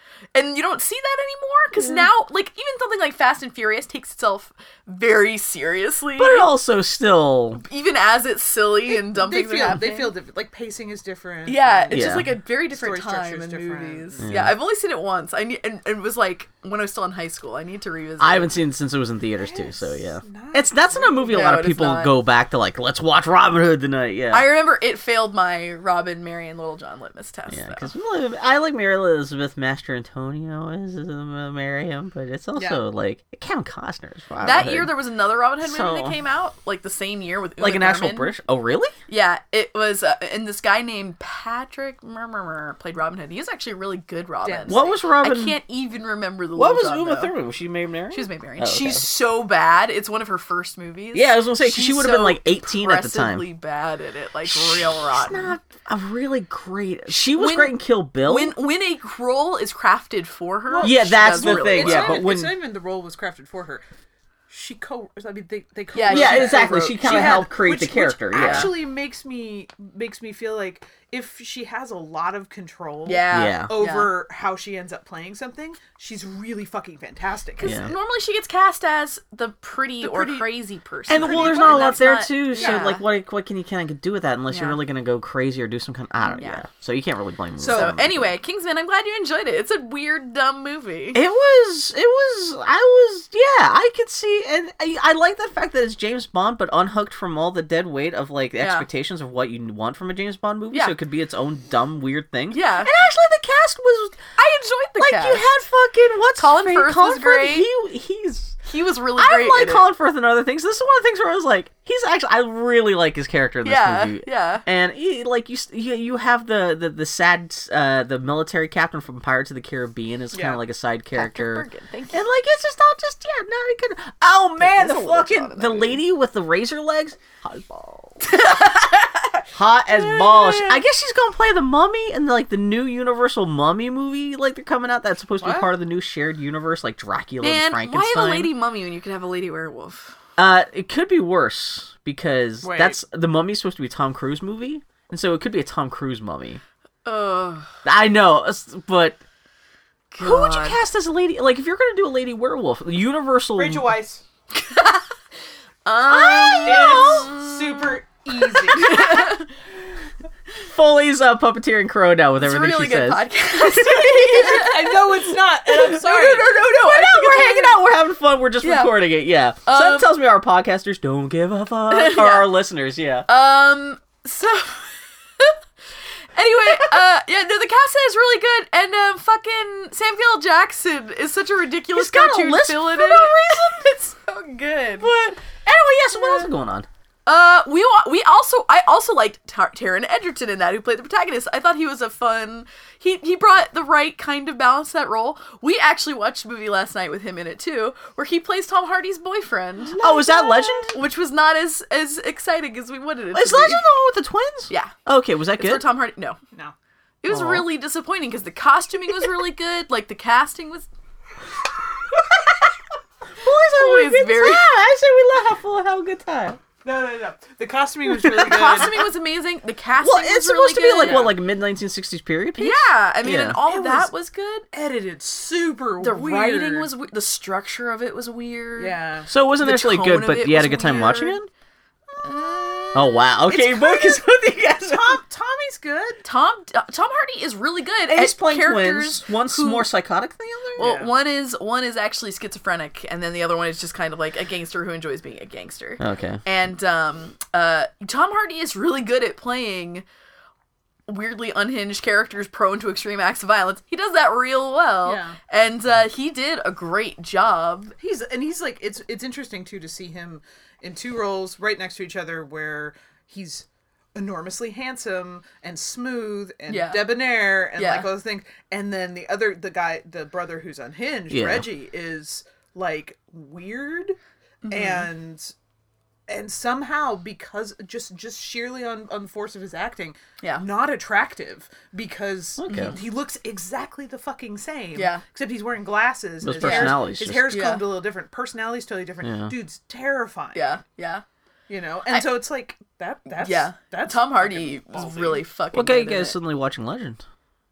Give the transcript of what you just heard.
And you don't see that anymore because now, like even something like Fast and Furious takes itself very seriously, but it also still even as it's silly and dumb they things are feel happening. they feel different. Like pacing is different. Yeah, it's and- just Yeah. like a very different Story time structure's in different. movies. Yeah. I've only seen it once. I need and, and it was like when I was still in high school. I need to revisit. I it. haven't seen it since it was in theaters too so yeah It's not it's that's not a movie a No, lot it of is people not. go back to like let's watch Robin Hood tonight yeah I remember it failed my Robin, Mary, and Little John litmus test. Yeah, though. because I like Mary Elizabeth Master Antonio as uh, Miriam, but it's also like Count Costner is Robin That Hood. year there was another Robin Hood movie So- that came out, like the same year with like Uma an actual Thurman. British. Oh, really? Yeah, it was, uh, and this guy named Patrick Murmur played Robin Hood. He was actually a really good Robin. Damn. What was I Robin? can't even remember the. What was Little John, though. Uma Thurman? Was she Mary Mary? She was Maid Marian. Oh, okay. She's so bad. It's one of her first movies. Yeah, I was gonna say 'cause she She's would have been, so like, 18 at the time. impressively bad at it, like real rotten. not a really great. She was When- great in Kill Bill. when when a role is crafted for her, Yeah, she that's does the really thing, well. yeah, not but even- when- it's not even the role was crafted for her. She co. I mean, they they co- Yeah, yeah, she exactly. wrote- She She kind of had- helped create which- the which character. yeah. actually makes me makes me feel like if she has a lot of control, yeah. Yeah. over how she ends up playing something, she's really fucking fantastic. Because Yeah. normally she gets cast as the pretty or pretty- crazy person. and well, there's but not a lot that's there not- too. So yeah. like, what what can you kind of do with that unless you're Yeah. really gonna go crazy or do some kind? Of, I don't. Yeah. Yeah. So you can't really blame. Uma So Thurman. anyway, Kingsman. I'm glad you enjoyed it. It's a weird, dumb movie. It was, it was, I was, yeah, I could see, and I, I like the fact that it's James Bond, but unhooked from all the dead weight of like the Yeah. expectations of what you want from a James Bond movie, Yeah. so it could be its own dumb, weird thing. Yeah. and actually, the cast was I enjoyed the like cast. you had fucking what's Colin his- Firth was great. He he's. he was really great. I like in it. Colin Firth and other things. This is one of the things where I was like, he's actually I really like his character in this Yeah, movie. yeah. And he, like you, s- you, you have the the the sad uh, the military captain from Pirates of the Caribbean is kind Yeah. of like a side Patrick character. Bergen, Thank And you. like it's just not just yeah, not a good. Oh man, There's the a lot of fucking that the movie. lady with the razor legs, hot balls, hot as balls. She- I guess she's gonna play the mummy in like the new Universal Mummy movie. Like they're coming out. That's supposed to be What? part of the new shared universe, like Dracula and Man, why Frankenstein. have a lady mummy when you could have a lady werewolf? Uh, it could be worse because Wait. that's the mummy's supposed to be a Tom Cruise movie, and so it could be a Tom Cruise mummy. Ugh. I know, it's- but. Who would you God. cast as a lady? Like, if you're gonna do a lady werewolf, Universal Rachel Weisz. Um, It's super easy. Foley's uh, puppeteering crow now with it's a everything really she good says. podcast. I know it's not, and I'm sorry. No, no, no, no. I We're, not, think it's we're hanging out. We're having fun. We're just Yeah. recording it. Yeah. so that Um, tells me our podcasters don't give a fuck. Or our listeners. Yeah. Um. So. anyway, uh, yeah, no, the cast is really good, and um, fucking Samuel L. Jackson is such a ridiculous He's got a cartoon lisp villain for in no it. it's so good. but anyway, yeah. So what else is going on? Uh, we wa- we also I also liked Tar- Taron Edgerton in that, who played the protagonist. I thought he was a fun. He he brought the right kind of balance to that role. We actually watched a movie last night with him in it too, where he plays Tom Hardy's boyfriend, Oh, is that Legend? which was not as as exciting as we wanted it. to Is be. Legend the one with the twins? Yeah. Okay. Was that It's for good? Tom Hardy. No, No. It was Aw. really disappointing because the costuming was really good. Like the casting was. Boys having Always very- I said we love how full, have a good time. No, no, no. The costuming was really good. Costuming was amazing. The casting Well, was it's really supposed to be good. like what, like mid 1960s period piece? yeah. I mean, Yeah. and all It of that was- was good. edited super The weird. writing was we- the structure of it was weird. Yeah. So it wasn't The necessarily tone good, of but it you had a was good time watching it. weird. Oh wow! Okay, It's both kind is what you guys Tom Tommy's good. Tom Tom Hardy is really good. And at he's playing characters twins. One's who- more psychotic than the other. Well, Yeah. one is one is actually schizophrenic, and then the other one is just kind of like a gangster who enjoys being a gangster. okay. And um, uh, Tom Hardy is really good at playing weirdly unhinged characters prone to extreme acts of violence. He does that real well, Yeah. and uh, he did a great job. He's and he's like it's it's interesting too to see him in two roles right next to each other where he's enormously handsome and smooth and Yeah. debonair and Yeah. like all those things and then the other the guy the brother who's unhinged Yeah. Reggie is like weird Mm-hmm. and and somehow because just just sheerly on on the force of his acting Yeah. not attractive because Okay. he, he looks exactly the fucking same Yeah. except he's wearing glasses Those and his hair's- personalities his just- hair's combed Yeah. a little different. Personality's totally different. Yeah. Dude's terrifying. Yeah, yeah, You know? And so it's like that that's yeah. that's Tom Hardy fucking was ballsy. really fucking. What got you good at guys it. suddenly watching Legend?